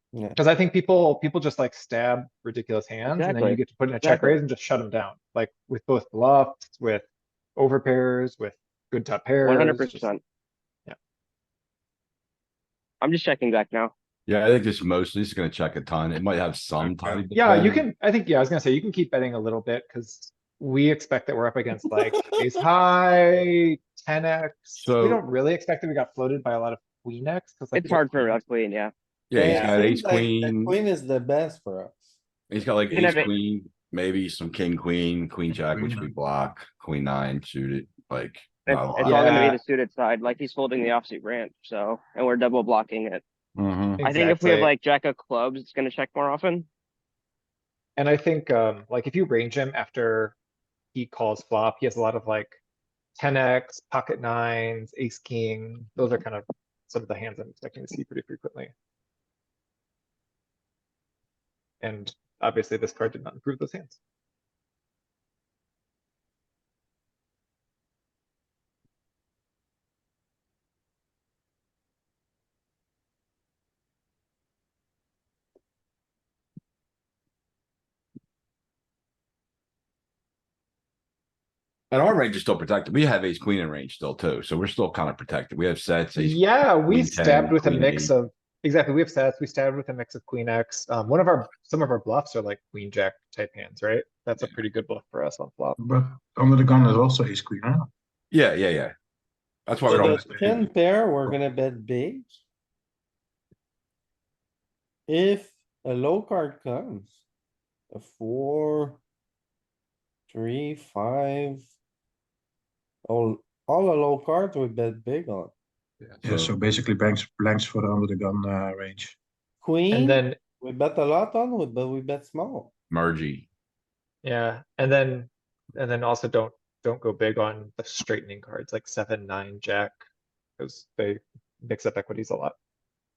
Yeah, Cause I think people, people just like stab ridiculous hands and then you Exactly. get to put in a check Exactly. raise and just shut them down, like with both bluffs, with over pairs, with good top pairs. One hundred just- percent. Yeah. I'm just checking back now. Yeah, I think it's mostly just gonna check a ton. It might have some tiny. bit Yeah, you better. can, I think, yeah, I was gonna say, you can keep betting a little bit, cause we expect that we're up against like ace high, ten X. We So- don't really expect that we got floated by a lot of queen X, cause like. It's hard for a queen, yeah. Yeah, he's it got seems ace, like the queen, Queen is the best for us. he's got like You can ace, have it- queen, maybe some king, queen, queen, jack, which Queen we nine. block, queen nine, shoot it, like. It's, it's not all a lot. gonna Oh, Yeah. be the suited side, like he's folding the offsuit branch, so, and we're double blocking it. Mm-hmm. Mhm. I think if we have Exactly. like jack of clubs, it's gonna check more often. And I think, um, like if you range him after he calls flop, he has a lot of like ten X, pocket nines, ace, king. Those are kind of some of the hands I'm expecting to see pretty frequently. And obviously this card did not improve those hands. And our range is still protected. We have ace, queen in range still too, so we're still kind of protected. We have sets, ace, Yeah, we queen stabbed ten, with a queen mix eight. of, exactly, we have sets, we stabbed with a mix of queen X. Um, one of our, some of our bluffs are like queen jack type hands, right? That's a pretty good bluff for us on flop. But under the gun is also ace queen, huh? yeah, yeah, yeah. That's why we So don't. the ten pair, we're gonna bet big. If a low card comes, a four, three, five. All, all a low card we bet big on. Yeah, so basically blanks, blanks for the under the gun, uh, range. And Queen, then we bet a lot on, but we bet small. Mergey. Yeah, and then, and then also don't, don't go big on the straightening cards like seven, nine, jack. Cause they mix up equities a lot.